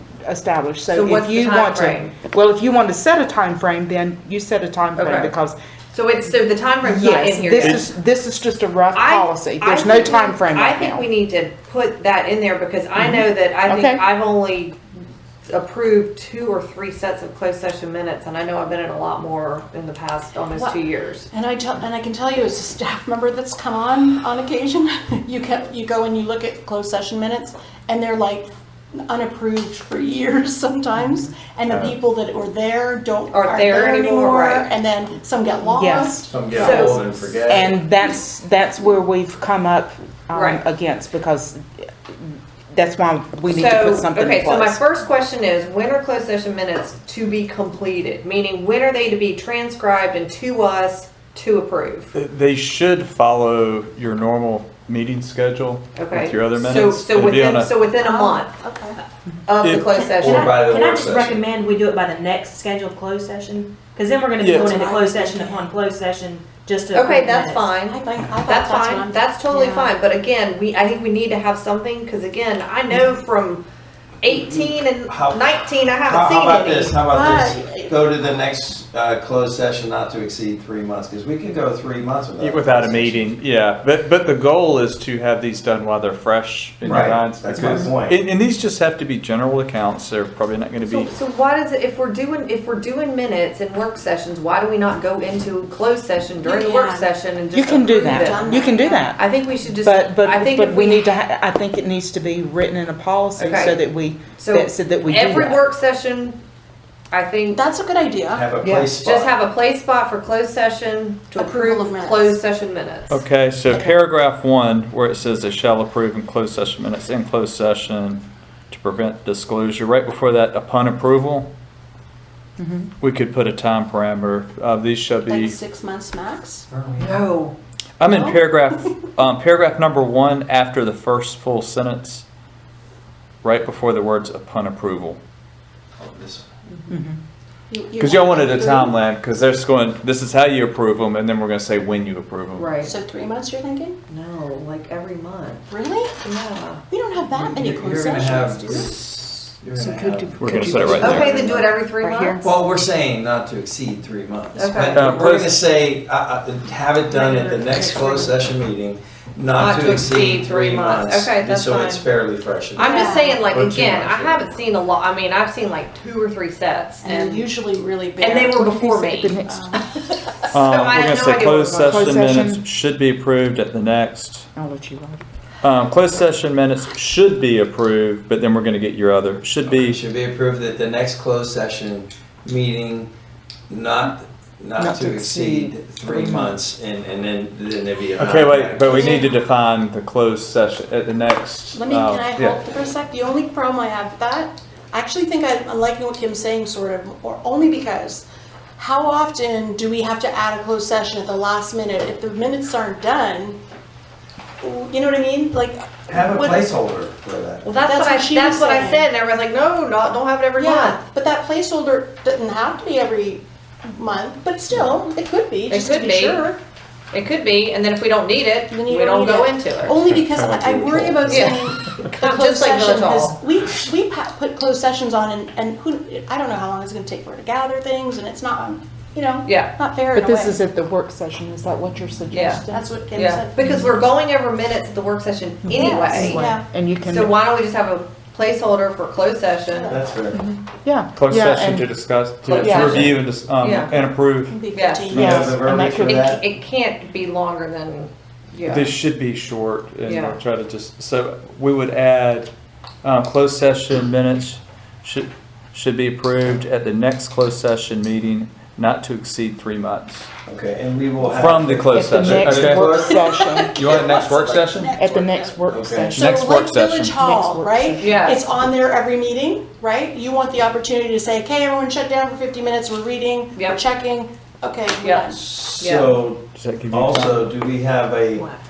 establish, So so what's if the you want to. timeframe? Well, if you want to set a time frame, then you set a time frame Okay. because, So it's, so the timeframe's not yes, in here yet. this is, this is just a rough I- policy. I There's no think we- time frame right I think we now. Mm-hmm. need to put that in there because I know that I Okay. think I've only approved two or three sets of closed session minutes and I know I've been in a lot more in the past almost Well- two years. And I tell, and I can tell you as a staff member that's come on on occasion, you can, you go and you look at closed session minutes and they're like unapproved for years sometimes. And the people that were there don't, Aren't aren't there there anymore, anymore. right. And then some get Yes. lost. Some get So- old and forget. And that's, that's where we've come up um, Right. against because that's why we need to So, put something Okay, in so my place. first question is, when are closed session minutes to be completed? Meaning, when are they to be transcribed and to us to approve? They should follow your normal meeting schedule Okay? with your other So- minutes. So It'd be on within, a- so within a month Okay. of the If- closed Or session. by the Can I work just session. recommend we do it by the next scheduled closed session? Because then we're gonna be Yeah. going into closed session upon closed session just to. Okay, approve that's minutes. fine. I think, I That's thought that's what fine, I'm- that's totally yeah. fine, but again, we, I think we need to have something, cause again, I know Mm-hmm. from eighteen and How- nineteen, I How, haven't how seen about any. this, how about Right. this, go to the next, uh, closed session not to exceed three months, because we could go three months without. Without a closed session. meeting, yeah. But, but the goal is to have these done while they're fresh in your Right, minds. that's my because- point. And, and these just have to be general accounts. They're probably not gonna So, be, so why does it, if we're doing, if we're doing minutes and work sessions, why do we not go into closed session during the work can. session and just You can do approve it? that, you can do that. I think we should just, But, I but, think but if we we, need to, ha- I think it needs to be written in a policy Okay. so that we, So that, so that we do every that. work session, I think, That's a good idea. Have a Yeah. place just spot. have a play spot for closed session to Approval approve of minutes. closed session minutes. okay, so paragraph one, where it says they shall approve in closed session minutes, in closed session to prevent disclosure, right before that, upon approval, Mm-hmm. we could put a time parameter. Uh, these shall be. Like six months max. No, I'm in No? paragraph, um, paragraph number one, after the first full sentence, right before the words upon approval. Oh, this- Mm-hmm. Because y'all wanted a timeline, because they're just going, this is how you approve them, and then we're gonna say when you approve them. right, So three months, you're thinking? no, like every month, Really? yeah. We don't have that many You're- closed you're gonna sessions, do have- we? you're So gonna could have- you- We're gonna set it right there. Okay, then do it every three Right here. months. Well, we're saying not to exceed three months, Okay. but Uh, we're gonna close- say, uh, uh, have it done at the next closed session meeting, not to exceed three months. Okay, and that's So it's fine. fairly fresh. in I'm just Yeah. saying, like, Or two again, I months, yeah. haven't seen a lot, I mean, I've seen like two or three sets And they're and, usually really big. and they were before What did you say? The me. next- Um, So Um, I have we're no gonna say idea what we're closed going session Closed session. minutes should be approved at the next. I'll let you run. Um, closed session minutes should be approved, but then we're gonna get your other, should Okay, be, Should be approved at the next closed session meeting, not, not to exceed three months, and, and then, then there'd be a. okay, wait, but we need to define the closed session at the next. Let me, uh, can I yeah. hold for a sec? The only problem I have with that, I actually think I I like what Kim's saying sort of, or only because how often do we have to add a closed session at the last minute? If the minutes aren't done, you know what I mean? Like. Have a what- placeholder for that. Well, that's That's what I, what she that's was what I saying. said and everybody's like, no, not, don't have it every month. Yeah, but that placeholder doesn't have to be every month, but still, it could be, It just to could be be. sure. It could be, and then if we don't need it, Then we you don't don't go need it. into it. Only because Kinda like I I village worry hall. about Yeah. saying Just closed like village session hall. has, we, we pa- put closed sessions on and, and who, I don't know how long it's gonna take for her to gather things and it's not, you know, Yeah, not fair in But a this is way. at the work session, is that what you're suggesting? That's what Kim yeah, said. because we're going over minutes at the work session anyway. Yeah. And you can, So why don't we just have a placeholder for closed session? That's fair. yeah. Closed yeah, session and- to discuss, to Closed session. review and, dis- um, Yeah. and approve. It'd be Yeah. 15. You have the Yes, and that verbiage for could- It, that? it can't be longer than, yeah. This should be short and Yeah. I'll try to just, so we would add, um, closed session minutes should, should be approved at the next closed session meeting, not to exceed three months. Okay, and we will have. From the At closed the session, next okay? work session, You want the next work session? at the next work Okay. session. So Next work like Village session. Next Hall, work right? session. Yeah. It's on there every meeting, right? You want the opportunity to say, okay, everyone shut down for 50 minutes, we're reading, Yeah. we're checking, okay, we're Yeah. done. So, Does that give you time? also, do we have a,